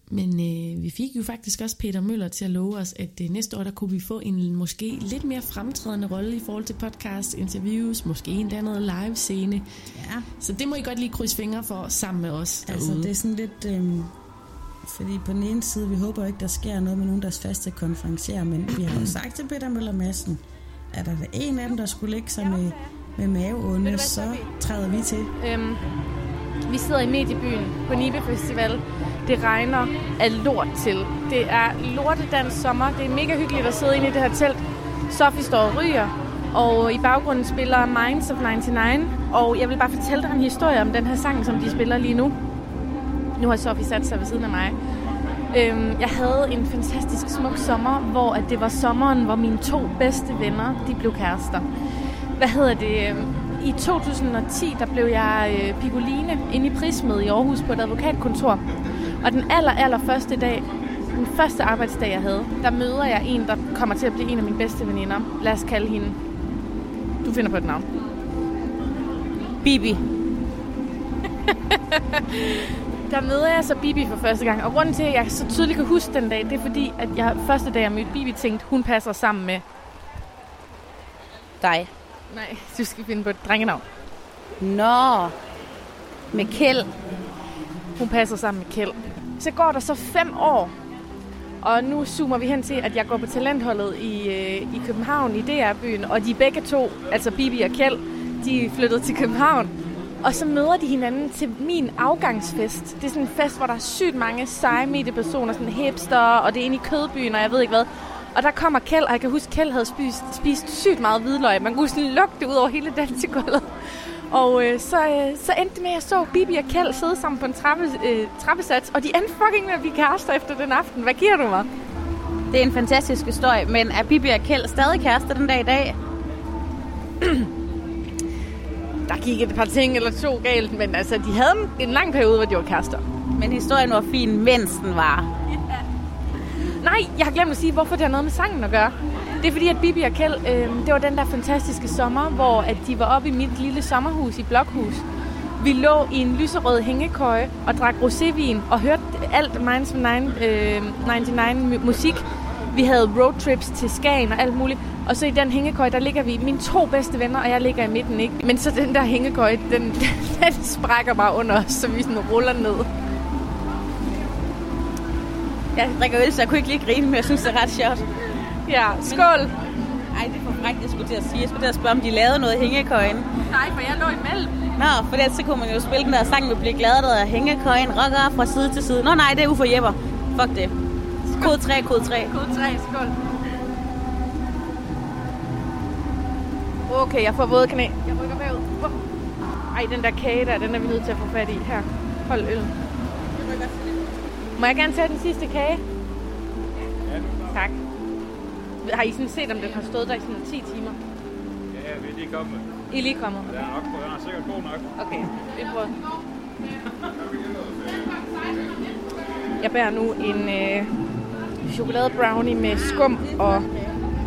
Men øh, vi fik jo faktisk også Peter Møller til at love os, at øh, næste år, der kunne vi få en måske lidt mere fremtrædende rolle i forhold til podcast, interviews, måske endda noget live scene. Ja. Så det må I godt lige krydse fingre for sammen med os Altså, derude. det er sådan lidt... Øhm, fordi på den ene side, vi håber ikke, der sker noget med nogen, der faste konferencier, men vi har jo sagt til Peter Møller Madsen, at der er en af dem, der skulle lægge sig med, med maveonde, så træder vi til. Øhm, vi sidder i mediebyen på Nibe Festival. Det regner af lort til. Det er lortedans sommer. Det er mega hyggeligt at sidde inde i det her telt. Sofie står og ryger, og i baggrunden spiller Minds of 99. Og jeg vil bare fortælle dig en historie om den her sang, som de spiller lige nu. Nu har Sofie sat sig ved siden af mig. Øhm, jeg havde en fantastisk smuk sommer, hvor at det var sommeren, hvor mine to bedste venner, de blev kærester. Hvad hedder det? Øhm, I 2010, der blev jeg øh, Picoline inde i Prismed i Aarhus på et advokatkontor. Og den aller, aller første dag, den første arbejdsdag, jeg havde, der møder jeg en, der kommer til at blive en af mine bedste veninder. Lad os kalde hende. Du finder på et navn. Bibi. der møder jeg så Bibi for første gang. Og grunden til, at jeg så tydeligt kan huske den dag, det er fordi, at jeg første dag, jeg mødte Bibi, tænkte, hun passer sammen med Dig. Nej, du skal finde på et drengenavn. Nå. Med Kjeld. Hun passer sammen med Kjeld. Så går der så fem år, og nu zoomer vi hen til, at jeg går på talentholdet i, øh, i København, i DR-byen, og de begge to, altså Bibi og Kjeld, de er flyttet til København. Og så møder de hinanden til min afgangsfest. Det er sådan en fest, hvor der er sygt mange seje mediepersoner, sådan hipster, og det er inde i kødbyen, og jeg ved ikke hvad. Og der kommer Kjeld, og jeg kan huske, at Kjeld havde spist, spist sygt meget hvidløg. Man kunne sådan lugte ud over hele dansegulvet. Og øh, så, øh, så endte det med, at jeg så Bibi og Kjeld sidde sammen på en trappe, øh, trappesats, og de endte fucking med at blive kærester efter den aften. Hvad giver du mig? Det er en fantastisk historie, men er Bibi og Kjeld stadig kærester den dag i dag? Der gik et par ting eller to galt, men altså, de havde en, lang periode, hvor de var kærester. Men historien var fin, mens den var. Nej, jeg har glemt at sige, hvorfor det har noget med sangen at gøre. Det er fordi, at Bibi og Kjeld, øh, det var den der fantastiske sommer, hvor at de var oppe i mit lille sommerhus i Blokhus. Vi lå i en lyserød hængekøje og drak rosévin og hørte alt Minds from Nine, øh, 99 musik. Vi havde roadtrips til Skagen og alt muligt. Og så i den hængekøje, der ligger vi, mine to bedste venner, og jeg ligger i midten, ikke? Men så den der hængekøje, den, den sprækker bare under os, så vi sådan ruller ned. Jeg drikker øl, så jeg kunne ikke lige grine, men jeg synes, det er ret sjovt. Ja, skål! Ej, det er for frækt, jeg skulle til at sige. Jeg skulle til at spørge, om de lavede noget hængekøjen. Nej, for jeg lå imellem. Nå, for det, så kunne man jo spille den der sang, vi bliver glade, der hedder hængekøjen, rocker fra side til side. Nå nej, det er Ufo Jepper. Fuck det. Kode 3, kode 3. Kode 3, skål. Okay, jeg får våde knæ. Jeg rykker bagud. Oh. Ej, den der kage der, den er vi nødt til at få fat i. Her, hold øl. Må jeg gerne tage den sidste kage? Tak. Har I sådan set, om den har stået der i sådan 10 timer? Ja, vi er lige kommet. I er lige kommet? Den er nok på, den er sikkert god nok. Okay, vi prøver. Jeg bærer nu en øh, chokolade brownie med skum og,